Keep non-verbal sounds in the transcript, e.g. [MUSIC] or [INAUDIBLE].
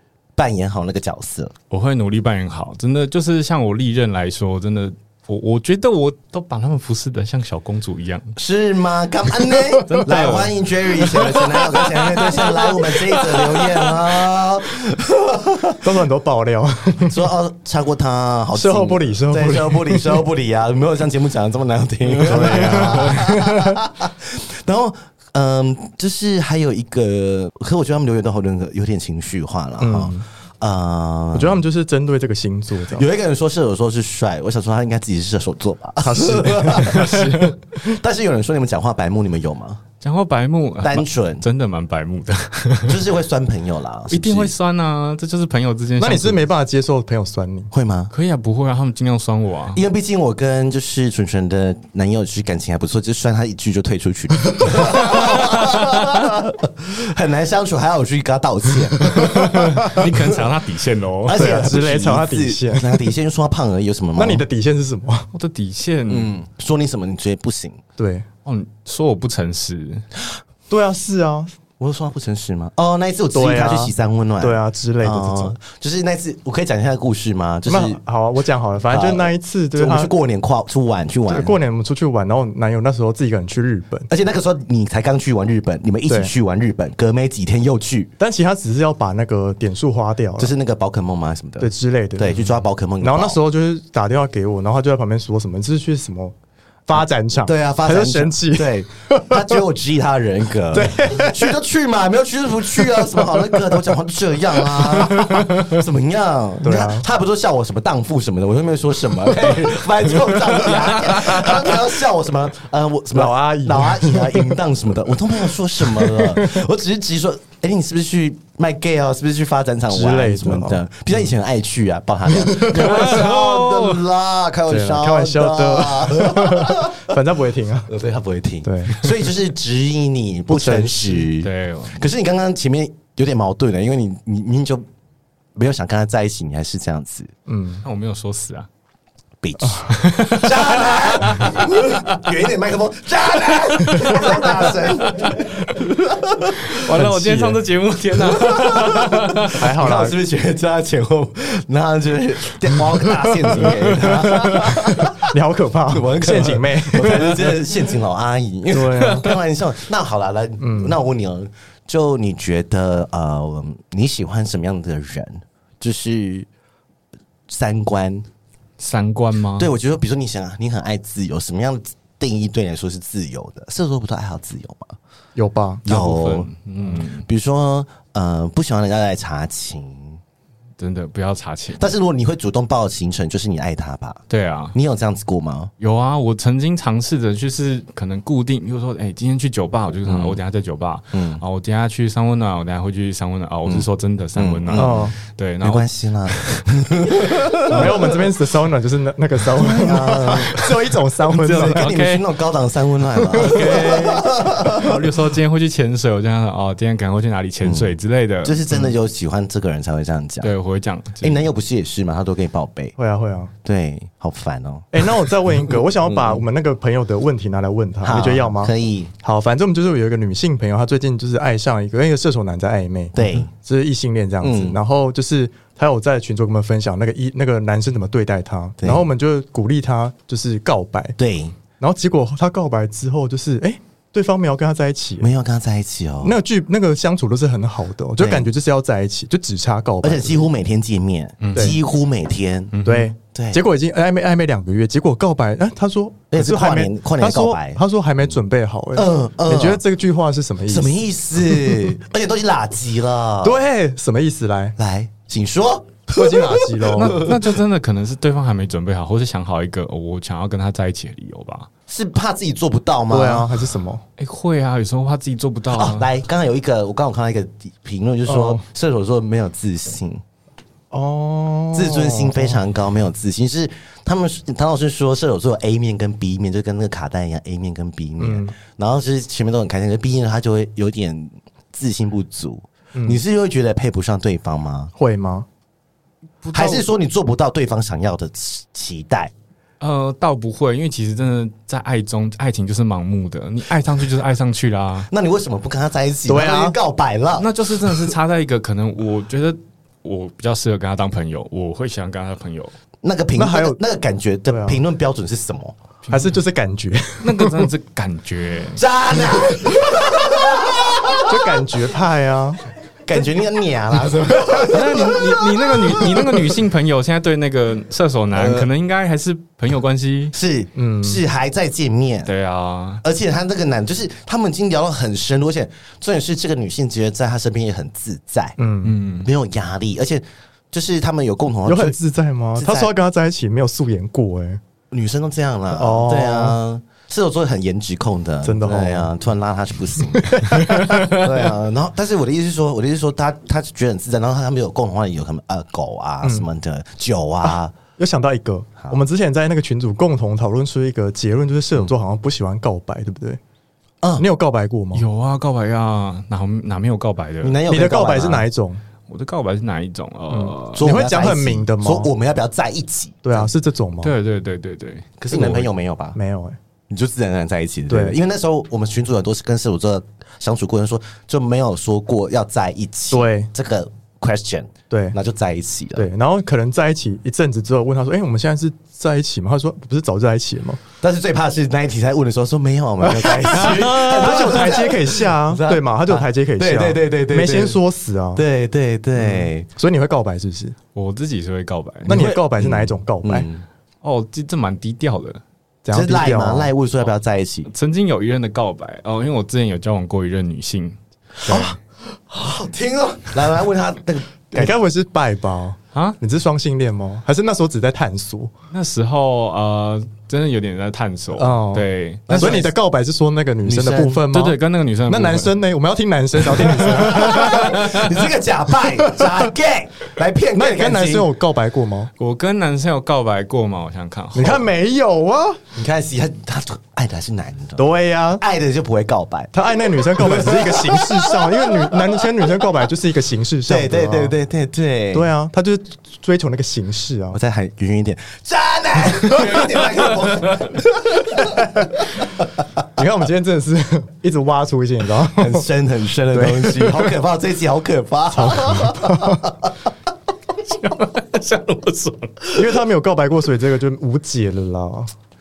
扮演好那个角色。我会努力扮演好，真的就是像我历任来说，真的，我我觉得我都把他们服侍的像小公主一样。 [LAUGHS] 是吗？干 [LAUGHS] 嘛呢？来，欢迎 Jerry 以前的前男友跟前任对象来我们这一则留言 [LAUGHS] 哦，都是很多爆 [LAUGHS] 料。说哦超过他，好事后近不理事后不理对事后不理，事后不理啊，没有像节目讲的这么难听。 [LAUGHS] 对啊， [LAUGHS] 然后。嗯，就是还有一个，可我觉得他们留言都好有有点情绪化了哈。呃，嗯我觉得他们就是针对这个星座这样。有一个人说射手座是帅，我想说他应该自己是射手座吧。他 [LAUGHS] 是，但是有人说你们讲话白目，你们有吗？讲话白目，啊单纯真的蛮白目的，就是会酸朋友啦，一定会是酸啊，这就是朋友之间相处。那你是哦没办法接受朋友酸你不，是会吗？可以啊，不会啊，他们尽量酸我啊。 [LAUGHS] 因为毕竟我跟就是纯纯的男友就是感情还不错，就算他一句就退出去，很难相处，还要我去跟他道歉，你可能踩到他底线哦啊喽。 [LAUGHS] 而且还不止直雷一次踩他底线踩他底线就说他胖而已，有什么吗？那你的底线是什么？ [LAUGHS] 我的哦底线，嗯，说你什么你觉得不行？对哦，你说我不诚实，对啊，是啊，我有说他不诚实吗？哦，那一次我质疑对他啊去洗三温暖，对啊之类的这哦种。就是那次我可以讲一下故事吗？就是那好啊，我讲好了，反正就是那一次，就就是我们去他过年跨出玩去对玩，过年我们出去玩，然后男友那时候自己一个人去日本，而且那个时候你才刚去完日本，你们一起对去玩日本，隔没几天又去，但其实他只是要把那个点数花掉了，就是那个宝可梦吗？什么的？对之类的。对，去抓宝可梦。然后那时候。候就是打电话给我，然后他就在旁边说什么，这是去什么发展场？对啊，发展他就生气。对，他觉得我质疑他的人 [LAUGHS] 格，对，去就去嘛，没有去就不去啊，有什么好那个的，我讲话就这样啊，怎么样？对啊他他也不是说笑我什么荡妇什么的，我又没有说什么，嘿反正就荡妇啊，他他要笑我什么，呃，我什么老阿姨老阿姨啊，淫荡什么的，我都没有说什么了，我只是直说，哎，你是不是去卖 gay 啊？是不是去发展场之类玩的哦什么的？比较以前很爱去啊，抱他 [LAUGHS] 俩，开玩笑的啦，开玩对笑啊的，开玩笑的， [LAUGHS] 反正不会 [LAUGHS] 停啊。呃，对他不会听，对，所以就是质疑你不诚实。，对，可是你刚刚前面有点矛盾的，欸因为你你你就没有想跟他在一起，你还是这样子嗯，那我没有说死啊。 ，bitch，渣 [LAUGHS] 男， [LAUGHS] 远一点麦克风，渣男，这么大声，完很了，我今天气上耶这节目，天哪！还好啦我，是不是觉得他前后，然后就是挖个大陷阱给他？ [LAUGHS] 你好可怕，我很可陷阱 [LAUGHS] 妹。我才是真的陷阱老阿姨。 [LAUGHS] 对啊 [LAUGHS] 嗯开玩笑。那好了，来，那我问你哦，就你觉得呃，你喜欢什么样的人？就是三观。 [LAUGHS] 嗯三观吗？对，我觉得，比如说你想啊，你很爱自由，什么样的定义对你来说是自由的？射手座不都爱好自由吗？有吧？大部分，有，嗯，比如说呃，不喜欢人家来查情，真的不要查寝。但是如果你会主动报行程，就是你爱他吧？对啊，你有这样子过吗？有啊，我曾经尝试着，就是可能固定，比如说，哎、今天去酒吧，我就想，我等一下在酒吧，嗯，啊，我等一下去三温暖，我等一下会去三温暖，啊，我是说真的三温暖，哦，对，嗯然没后关系 [LAUGHS] 啦，嗯没有，我们这边的烧暖就是那那 [LAUGHS] 个烧啊 [LAUGHS] 暖，只有一种烧温只有暖一。跟你们去那种高档三温暖吧。然后例如说今天会去潜水，我这样，哦，今天可能会去哪里潜水之类的，嗯就是真的有喜欢这个人才会这样讲。对，我会这样。哎，男友不是也是嘛，他都给你报备，会啊会啊。对，好烦哦。哎、那我再问一个，我想要把我们那个朋友的问题拿来问他，嗯好你觉得要吗？可以，好，反正我们就是有一个女性朋友，她最近就是爱上一个跟一个射手男在暧昧，对，就是异性恋这样子。嗯然后就是她有在群组跟我们分享那个一那个男生怎么对待她，对然后我们就鼓励她就是告白，对，然后结果她告白之后就是哎、诶对方没有跟她在一起。没有跟他在一起哦，那个剧那个相处都是很好的哦、就对感觉就是要在一起，就只差告白而了，且几乎每天见面，对几乎每天，对对结果已经暧昧暧昧两个月，结果告白，哎、他说，而且可是是还跨没年跨年他说告白他说还没准备好、哎、嗯嗯你觉得这个句话是什么意思？什么 [LAUGHS] 意思？而且都已经垃圾了，，对，什么意思？ [LAUGHS] 来，来，请说。我已经垃圾哦那了。哦那就真的可能是对方还没准备好，或是想好一个、哦我想要跟他在一起的理由吧。是怕自己做不到吗？对啊，，还是什么？哎、会啊，有时候怕自己做不到啊哦，。来，刚刚有一个，我刚好看到一个评论，就是说、哦射手座没有自信，哦，自尊心非常高，没有自信。是他们唐老师说射手座有 A 面跟 B 面，就跟那个卡带一样，A 面跟 B 面。嗯然后就是前面都很开心，可是 B 面他就会有点自信不足。嗯你是会觉得配不上对方吗？会吗？不到还是说你做不到对方想要的期期待？呃，倒不会，因为其实真的在爱中，爱情就是盲目的，你爱上去就是爱上去啦。那你为什么不跟他在一起？对啊他都已经告白了。那就是真的是差在一个可能，我觉得我比较适合跟他当朋友，我会喜欢跟他当朋友。那个评那还有那个那个感觉对的啊评论标准是什么？还是 [LAUGHS] 就是感觉，那个真的是感觉、渣男， [LAUGHS] 就感觉派啊？感觉你要娘啦，什么？ [LAUGHS] 那你你你那个女你 [LAUGHS] 那个女性朋友现在对那个射手男，可能应该还是朋友关系。是，嗯是还在见面。 [LAUGHS] 对啊，而且他那个男，就是他们已经聊到很深入，而且重点是这个女性觉得在他身边也很自在，嗯，嗯，没有压力，而且就是他们有共同有的很最，自在吗？自他在说要跟他在一起，没有素颜过，哎，女生都这样啦。哦对啊，射手座很颜值控的，真的哦对啊，突然拉他是 [LAUGHS] 不行，对啊。然后，但是我的意思是说，我的意思是说他，他觉得很自在，然后他们有共同话题，有他们呃狗嗯啊什么的，酒啊，又想到一个，我们之前在那个群组共同讨论出一个结论，就是射手座好像不喜欢告白，对不对？嗯你有告白过吗？有啊，告白啊，哪哪没有告白的你？男友你的告白啊是一？哪一种？我的告白是哪一种？呃，啊说你我们会要在讲很一起明的吗说我们要不要在一起？对啊，是这种吗？，对对对对对，可是男朋友没有吧？没有哎，你就自然而然在一起，对不对？对因为那时候我们群主很多是跟射手座相处过程说，就没有说过要在一起，对这个 question，对那就在一起了。对，然后可能在一起一阵子之后，问他说：“哎、我们现在是在一起吗？”他说：“不是早就在一起了吗但是最怕是那一题在问的时候说没有，我们没有在一起。？”他就有台阶可以下 [LAUGHS] 啊，是啊对嘛？他就有台阶可以下啊、对对对对对对没先说死啊。，对对对，所以你会告白是不是？我自己是会告白。那你会的告白是哪一种告白？嗯，哦，这这蛮低调的。怎就样是低赖调、嘛，啊？赖问说要不要在一起，曾经有一任的告白哦，因为我之前有交往过一任女性，好听哦。来来问他那个你该不会是拜吧？啊，哎你是双性恋吗？还是那时候只在探索？那时候呃，真的有点在探索。哦对，那所以你的告白是说那个女生的部分吗？对对，跟那个女生的那部分，男生呢？我们要听男生，然后听女生。你这个假拜假 gay 来骗 gay 的感情，那你跟男生有告白过吗？我跟男生有告白过吗？我想想看，你看没有啊？你看，其实他他爱的还是男的，对呀、爱的就不会告白。他爱那个女生告白只是一个形式上，因为女男生女生告白就是一个形式上的对啊、对对对对对对啊，他就是追求那个形式啊我。再喊远一点，渣男， [LAUGHS] 远一点麦克风，你看我们今天真的是 [LAUGHS] 一直挖出一些，你知道吗？ [LAUGHS] 很深很深的东西，好可怕，这一集好可怕，像我说，因为他没有告白过，所以这个就无解了啦。